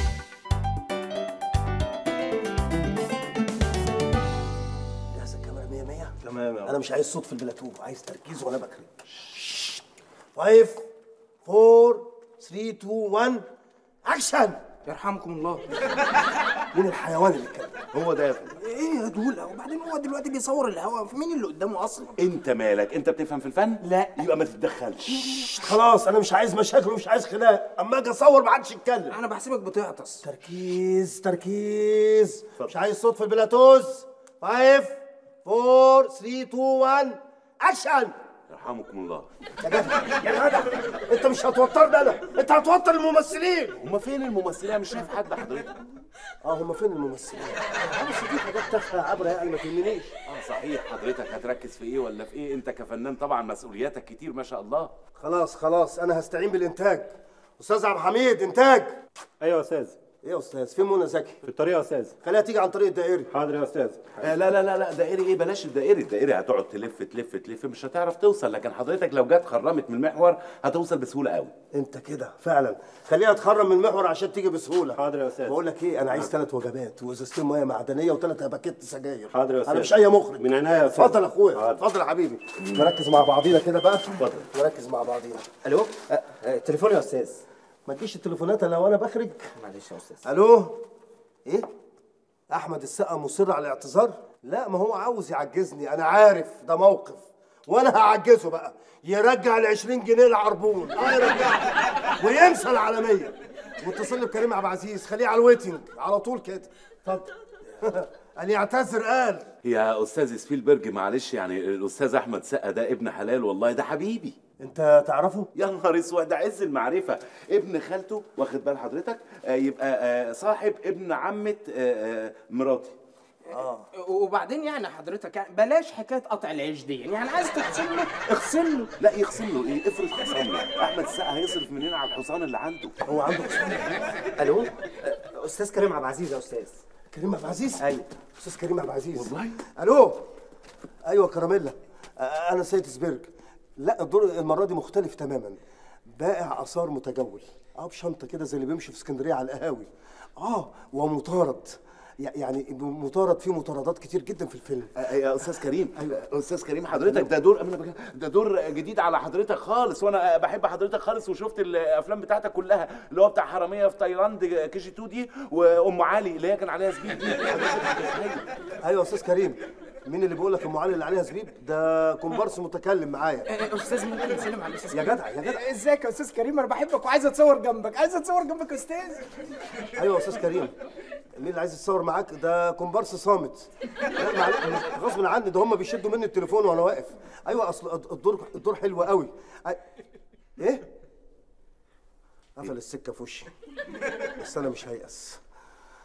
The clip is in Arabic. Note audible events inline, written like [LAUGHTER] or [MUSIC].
مش عايز صوت في البلاتو عايز تركيز وأنا بكري 5 4 3 2 1 أكشن! يرحمكم الله. مين الحيوان اللي اتكلم هو ده يا فندم. إيه يا دول؟ وبعدين هو دلوقتي بيصور الهوا. مين اللي قدامه أصلا؟ أنت مالك؟ أنت بتفهم في الفن؟ لا. يبقى ما تتدخلش. خلاص أنا مش عايز مشاكل ومش عايز خناق. أما أجي أصور ما حدش يتكلم. أنا بحسبك بتعطس. تركيز تركيز. مش عايز صوت في البلاتوز. 5 4 3 2 1 اكشن يرحمكم الله. يا جدع يا جدع انت مش هتوترني أنا انت هتوتر الممثلين. هما فين الممثلين؟ أنا مش شايف حد حضرتك آه هم فين الممثلين؟ بس دي حاجات تافهة عبرة يعني ما تهمنيش. آه صحيح. حضرتك هتركز في إيه ولا في إيه؟ انت كفنان طبعا مسؤولياتك كتير ما شاء الله. خلاص خلاص. أنا هستعين بالانتاج. أستاذ عبد الحميد انتاج. أيوه يا أستاذ. إيه يا أستاذ؟ فين منى زكي. في الطريق يا أستاذ. خليها تيجي عن طريق الدائري. حاضر يا أستاذ. آه لا لا لا لا دائري إيه؟ بلاش الدائري. الدائري هتقعد تلف تلف تلف مش هتعرف توصل لكن حضرتك لو جت خرمت من المحور هتوصل بسهولة قوي. أنت كده فعلا. خليها تخرم من المحور عشان تيجي بسهولة. حاضر يا أستاذ. بقول لك إيه أنا عايز ثلاث وجبات وإزازتين مية معدنية وثلاث باكيت سجاير. حاضر يا أنا أستاذ. مش أي مخرج. من عينيا يا أستاذ. اتفضل يا أخويا. اتفضل يا حبيبي. نركز مع بعضينا كده بقى. اتفضل. نركز مع بعضينا. ألو؟ أه، أه، تليفون يا أستاذ. ما تجيش التليفونات إلا وأنا بخرج. معلش يا أستاذ. ألو؟ إيه؟ أحمد السقا مصر على الاعتذار؟ لا ما هو عاوز يعجزني أنا عارف ده موقف. وأنا هعجزه بقى. يرجع ال 20 جنيه العربون. آه يرجعها وينسى العالمية. واتصل لي بكريم عبد العزيز خليه على الويتنج. على طول كده. اتفضل [LAUGHS] قال يعتذر قال. يا أستاذ سبيلبرج معلش يعني الأستاذ أحمد سقا ده ابن حلال والله ده حبيبي. انت تعرفه؟ يا نهار اسود ده عز المعرفة. ابن خالته واخد بال حضرتك؟ آه يبقى آه صاحب ابن عمة آه آه مراتي. وبعدين يعني حضرتك يعني بلاش حكاية قطع العيش دي. يعني عايز تغسل له اغسل له. لا يخصم له. إيه افرض له. أحمد السقا هيصرف مننا على الحصان اللي عنده. هو عنده حصان؟ ألو؟ أه، أستاذ كريم عبد العزيز يا أستاذ. كريم عبد العزيز؟ أيوة. أستاذ كريم عبد العزيز. والله؟ ألو؟ أيوه كراميلا. آه، أنا سيد سبيرج لا الدور المرة دي مختلف تماما. بائع آثار متجول. آه بشنطة كده زي اللي بيمشي في اسكندرية على القهاوي. آه ومطارد. يع- يعني مطارد فيه مطاردات كتير جدا في الفيلم. يا أستاذ كريم. أيوه. أستاذ كريم حضرتك ده دور ده دور جديد على حضرتك خالص. وأنا بحب حضرتك خالص وشفت الأفلام بتاعتك كلها اللي هو بتاع حرامية في تايلاند كي جي 2 دي وأم علي اللي هي كان عليها زبيب. دي أيوه أستاذ كريم. مين اللي بيقول لك أم علي اللي عليها زبيب؟ ده كومبارس متكلم معايا. آه، أستاذ ممكن نسلم على الأستاذ يا جدع يا جدع. ازيك يا أستاذ كريم؟ أنا بحبك وعايز أتصور جنبك عايز أتصور جنبك يا أستاذ. أيوه يا أستاذ كريم. مين اللي عايز يتصور معاك؟ ده كومبارس صامت. غصب عني ده هم بيشدوا مني التليفون وأنا واقف. أيوه أصل الدور الدور حلو قوي. إيه؟ قفل السكة في وشي. بس أنا مش هيأس.